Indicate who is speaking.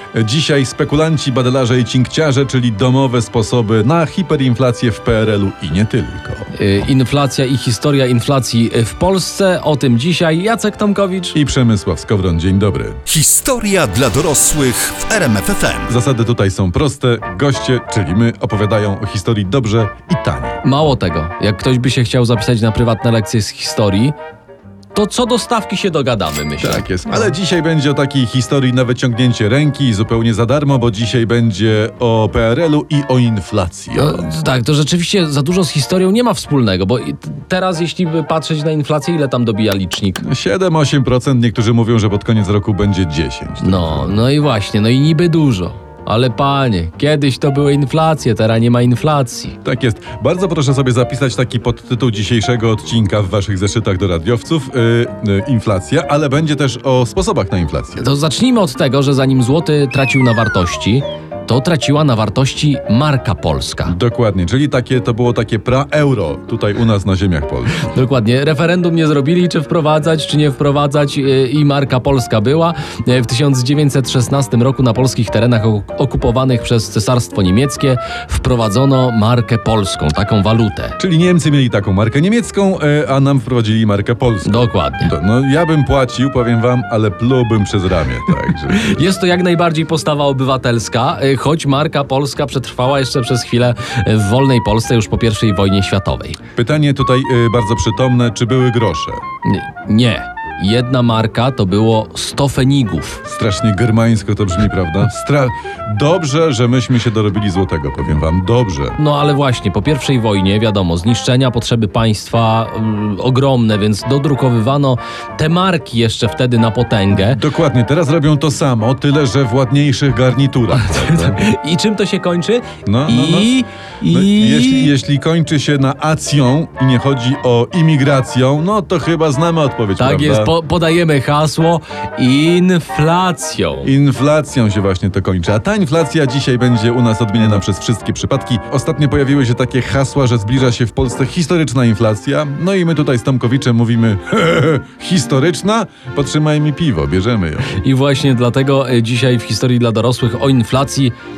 Speaker 1: Dzisiaj spekulanci, badelarze i cinkciarze, czyli domowe sposoby na hiperinflację w PRL-u i nie tylko.
Speaker 2: Y, Inflacja i historia inflacji w Polsce. O tym dzisiaj Jacek Tomkowicz.
Speaker 1: I Przemysław Skowron, dzień dobry.
Speaker 3: Historia dla dorosłych w RMFFM.
Speaker 1: Zasady tutaj są proste. Goście, czyli my, opowiadają o historii dobrze i tanie.
Speaker 2: Mało tego, jak ktoś by się chciał zapisać na prywatne lekcje z historii, to co do stawki się dogadamy, myślę.
Speaker 1: Tak jest. Ale dzisiaj będzie o takiej historii na wyciągnięcie ręki zupełnie za darmo, bo dzisiaj będzie o PRL-u i o inflacji.
Speaker 2: No, tak, to rzeczywiście za dużo z historią nie ma wspólnego, bo i teraz jeśli by patrzeć na inflację, ile tam dobija licznik?
Speaker 1: 7-8%, niektórzy mówią, że pod koniec roku będzie 10.
Speaker 2: No, no i właśnie, no i niby dużo. Ale panie, kiedyś to były inflacje, teraz nie ma inflacji.
Speaker 1: Tak jest. Bardzo proszę sobie zapisać taki podtytuł dzisiejszego odcinka w waszych zeszytach do radiowców. Yy, yy, inflacja, ale będzie też o sposobach na inflację.
Speaker 2: To zacznijmy od tego, że zanim złoty tracił na wartości, to traciła na wartości marka polska.
Speaker 1: Dokładnie, czyli takie to było takie pra-euro tutaj u nas na ziemiach polskich.
Speaker 2: Dokładnie. Referendum nie zrobili, czy wprowadzać, czy nie wprowadzać yy, i marka polska była. Yy, W 1916 roku na polskich terenach ok- okupowanych przez Cesarstwo Niemieckie wprowadzono markę polską, taką walutę.
Speaker 1: Czyli Niemcy mieli taką markę niemiecką, yy, a nam wprowadzili markę polską.
Speaker 2: Dokładnie.
Speaker 1: To, no ja bym płacił, powiem wam, ale plułbym przez ramię, także.
Speaker 2: Jest to jak najbardziej postawa obywatelska, choć marka polska przetrwała jeszcze przez chwilę y, w wolnej Polsce już po I wojnie światowej.
Speaker 1: Pytanie tutaj yy, bardzo przytomne, czy były grosze?
Speaker 2: Nie, Nie. Jedna marka to było 100 fenigów.
Speaker 1: Strasznie germańsko to brzmi, prawda? Stra... Dobrze, że myśmy się dorobili złotego, powiem wam, dobrze.
Speaker 2: No ale właśnie, po I wojnie, wiadomo, zniszczenia, potrzeby państwa mm, ogromne, więc dodrukowywano te marki jeszcze wtedy na potęgę.
Speaker 1: Dokładnie, teraz robią to samo, tyle że w ładniejszych garniturach. prawda?
Speaker 2: I czym to się kończy?
Speaker 1: No, no, no.
Speaker 2: I...
Speaker 1: No,
Speaker 2: I...
Speaker 1: jeśli, jeśli kończy się na acją i nie chodzi o imigracją, no to chyba znamy odpowiedź,
Speaker 2: Tak
Speaker 1: prawda?
Speaker 2: jest, po, podajemy hasło inflacją.
Speaker 1: Inflacją się właśnie to kończy. A ta inflacja dzisiaj będzie u nas odmieniana przez wszystkie przypadki. Ostatnio pojawiły się takie hasła, że zbliża się w Polsce historyczna inflacja. No i my tutaj z Tomkowiczem mówimy historyczna? Potrzymaj mi piwo, bierzemy ją.
Speaker 2: I właśnie dlatego e, dzisiaj w historii dla dorosłych o inflacji